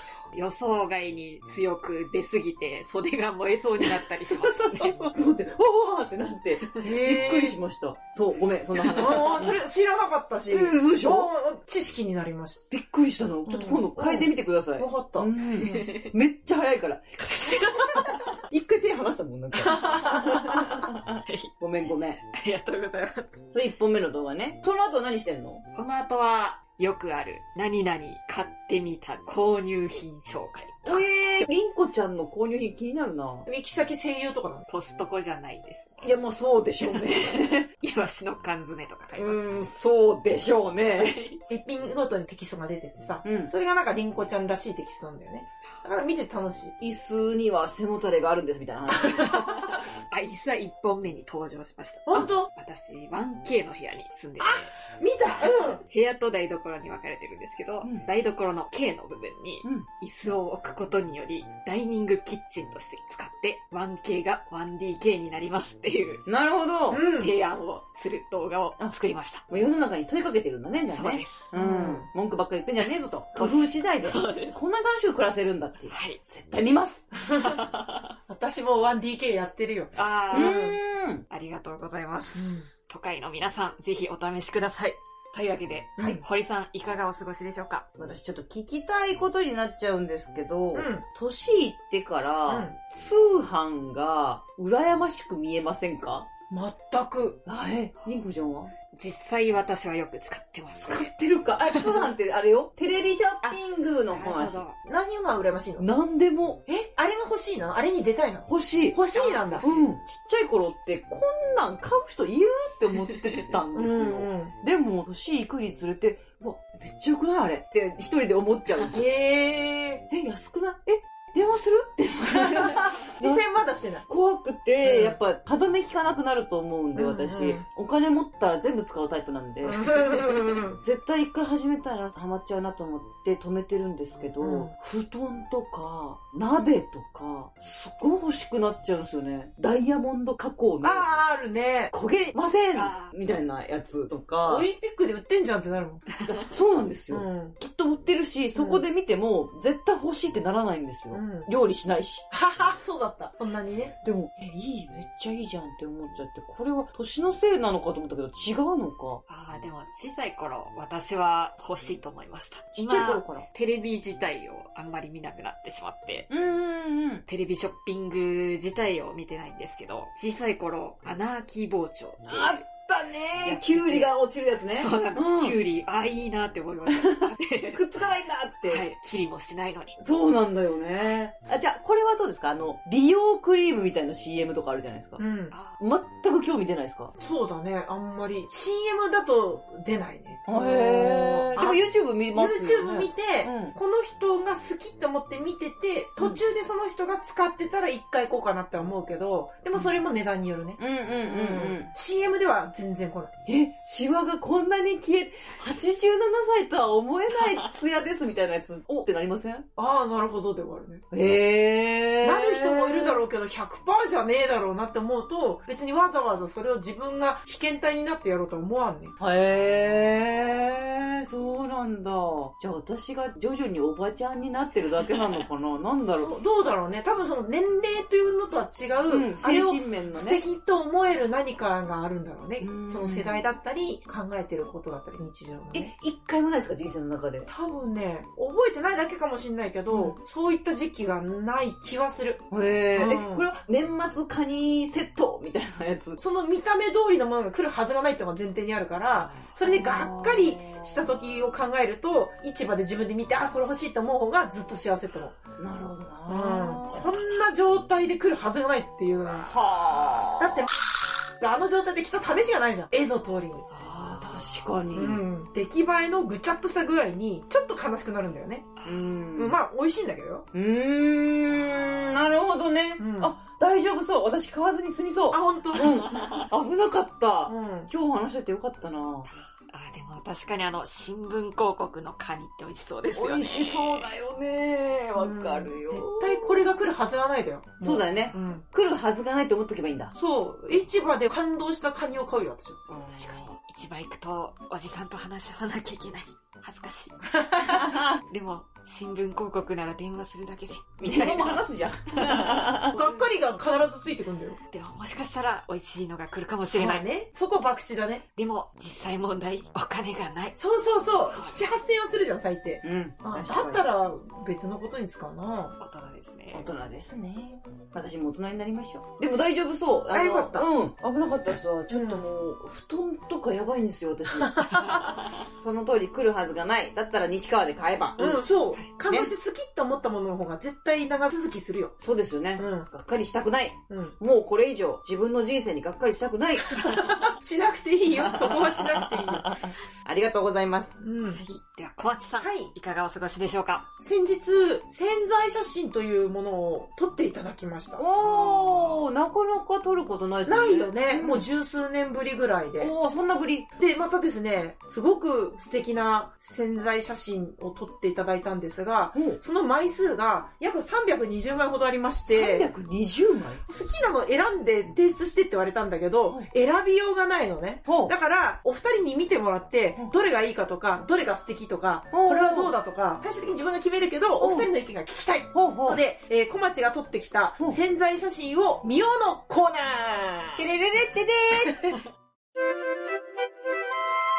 予想外に強く出すぎて、袖が燃えそうになったりしまそうすそうね。 そうそう。思って、おーってなって、びびっくりしました。そう、ごめん、そんな話。ああ、それ知らなかったし。うんそうでしょあー知識になりましびっくりしたの。ちょっと今度変えてみてくださた。いよ。かった。 うんめっちゃ早いから。一回手離したもん、なんか。はいごめんごめん。ありがとうございます。それ一本目の動画ね。その後何してんのその後は、よくある、何々買ってみた購入品紹介。えー、りんこちゃんの購入品気になるな。行き先専用とかなのコストコじゃないですね。いや、まあそうでしょう ね。イワシの缶詰とか買います。うん、そうでしょうね。一品ごとにテキストが出ててさ。うん。それがなんかりんこちゃんらしいテキストなんだよね。だから見て楽しい。椅子には背もたれがあるんですみたいな話。 あ、椅子は1本目に登場しました。ほんと私、1K の部屋に住んでて、見たうん部屋と台所に分かれてるんですけど、うん台所の K の部分にうん椅子を置くことにより、ダイニングキッチンとして使って、1K が 1DK になりますっていうなるほど。もうん。提案をする動画を作りました。う世の中に問いかけてるんだね、じゃあそうでね。す。うん。文句ばっかり言ってんじゃねえぞと。工夫次第で。そうです。こんな楽しく暮らせるんだっていう。はい。絶 対見ます。私も 1DK やってるよ。あうー、ーん。ありがとうございます。都会の皆さん、ぜひお試しください。というわけで、うんはい、堀さん、いかがお過ごしでしょうか私ちょっと聞きたいことになっちゃうんですけど、うん。年いってから、うん通販が羨ましく見えませんか全く。あえ、リンコちゃんは実際私はよく使ってます使。ってるか。あ、通販ってあれよ。 テレビショッピングのなる話ほ。ど何が羨ましいの何でもえあれが欲しいなのあれに出たいなの欲しい。欲しいなんだ。うん、ちっちゃい頃ってこんなん買う人いるって思ってたんですよ。うん。でも、年いくにつれて、うわ、めっちゃ良くないあれって一人で思っちゃうん ですよ。へえ。え、安くないえ、電話するって。実際まだしてない。怖くて、うんやっぱ歯止め効かなくなると思うんで、うんうん私。お金持ったら全部使うタイプなん で。絶対一回始めたらハマっちゃうなと思って止めてるんですけど、うん布団とか、鍋とか、すっごい欲しくなっちゃうんですよね。ダイヤモンド加工の、ああ、あるね。焦げませんあーみたいなやつとかオ、リンピックで売ってんじゃんってなるもん。そうなんですよ、ん。きっと売ってるし、そこで見ても絶対欲しいってならないんですよ。うん 料理しないし。はは、そうだった。そんなにね。でも、え、いい、めっちゃいいじゃんって思っちゃって、これは年のせいなのかと思ったけど、違うのか。ああ、でも小さい頃、私は欲しいと思いました。ちっちゃい頃今から。テレビ自体をあんまり見なくなってしまって、うんうんうん。テレビショッピング自体を見てないんですけど、小さい頃、アナーキー包丁っていうあったねキュウリが落ちるやつね。そうなんです。キュウリ、あ、いいなって思いました。 でくっつかないんだって。はい。切りもしないのに。そうなんだよね。あ、じゃあ、これはどうですかあの、美容クリームみたいな CM とかあるじゃないですかう。ん。あ全く興味出ないですかそうだね、あんまり。CM だと出ないね。へー。あでも YouTube 見ますよね。 YouTube 見て、うんこの人が好きって思って見てて、途中でその人が使ってたら一回行こうかなって思うけど、でもそれも値段によるね。うんうんうんうん。 CM では全然来ない。え、シワがこんなに消え、87歳とは思えないツヤですみたいなやつ、おってなりませんああ、なるほどで終わるね。へなる人もいるだう。ろうけど、100%じゃねえだろうなって思うと、別にわざわざそれを自分が被験体になってやろうとは思わんね。へえ、そうなんだ。じゃあ私が徐々におばちゃんになってるだけなのか ななんだろどうどうだろうね。多分その年齢というのとは違う。う、うん、あれ精を神面の素ね。敵と思える何かがあるんだろうねうん。その世代だったり、考えてることだったり、日常のえね。、一回もないですか人生の中で。多分ね、覚えてないだけかもしんないけど、そういった時期がない気はする。へーうんえ、これは年末カニセットみたいなやつ。その見た目通りのものが来るはずがないってのが前提にあるから、それでがっかりした時を考えると、市場で自分で見て、あ、これ欲しいと思う方がずっと幸せって思う。なるほどうんな。こんな状態で来るはずがないっていうのは。はだって、あの状態で来た試しがないじゃん。絵の通りに。あー確かに。うん。出来栄えのぐちゃっとした具合に、ちょっと悲しくなるんだよね。うんうん、まあ、美味しいんだけどよ。うーん、なるほどね。うんあ、大丈夫そう。私買わずに済みそう。あ、ほんとうん。うん、危なかった。今日話しててよかったな。あ、でも確かにあの、新聞広告のカニって美味しそうですよね。美味しそうだよね。わかるよ。絶対これが来るはずはないだよ。そうだよねう。ん。来るはずがないって思っとけばいいんだ。そう、市場で感動したカニを買うよ、私は。確かに。市場行くと、おじさんと話し合わなきゃいけない。恥ずかしい。 でも、新聞広告なら電話するだけで。みた今いもな。話すじゃん。 がっかりが必ずついてくんだよ。でももしかしたら美味しいのが来るかもしれない。まあね。そこ博打だね。でも、実際問題、お金がない。そうそうそう。七八千はするじゃん、最低。うん。あ確かだにったら別のことに使うな。大人ですね。大人ですね。私も大人になりましょう。でも大丈夫そう。のあよかったうん。危なかったっすわ。ちょっともう、布団とかやばいんですよ、 私。その通り来るはずがない。だったら西川で買えば。うん、そうはい。感動して好きって思ったものの方が絶対長続きするよ。そうですよねう。ん。がっかりしたくない。うん。もうこれ以上、自分の人生にがっかりしたくない。しなくて いいよ。そこはしなくていいよ。ありがとうござい ます。うん。はい。では、小町さん。はい。いかがお過ごしでしょうか先日、潜在写真というものを撮っていただきました。おー、なかなか撮ることないですないよね。もううん十数年ぶりぐらいで。おー、そんなぶり。で、またですね、すごく素敵な潜在写真を撮っていただいたんですが、おーその枚数が約320枚ほどありまして、 320枚好きなの選んで提出してって言われたんだけどはい、選びようがないのね。ほうだから、お二人に見てもらってうん、どれがいいかとか、どれが素敵とか、うんこれはどうだとか、最終的に自分が決めるけど、うんお二人の意見が聞きたい。ほうほのう。で、えー小町が撮ってきたうん潜在写真を見ようのコーナてーれれれってで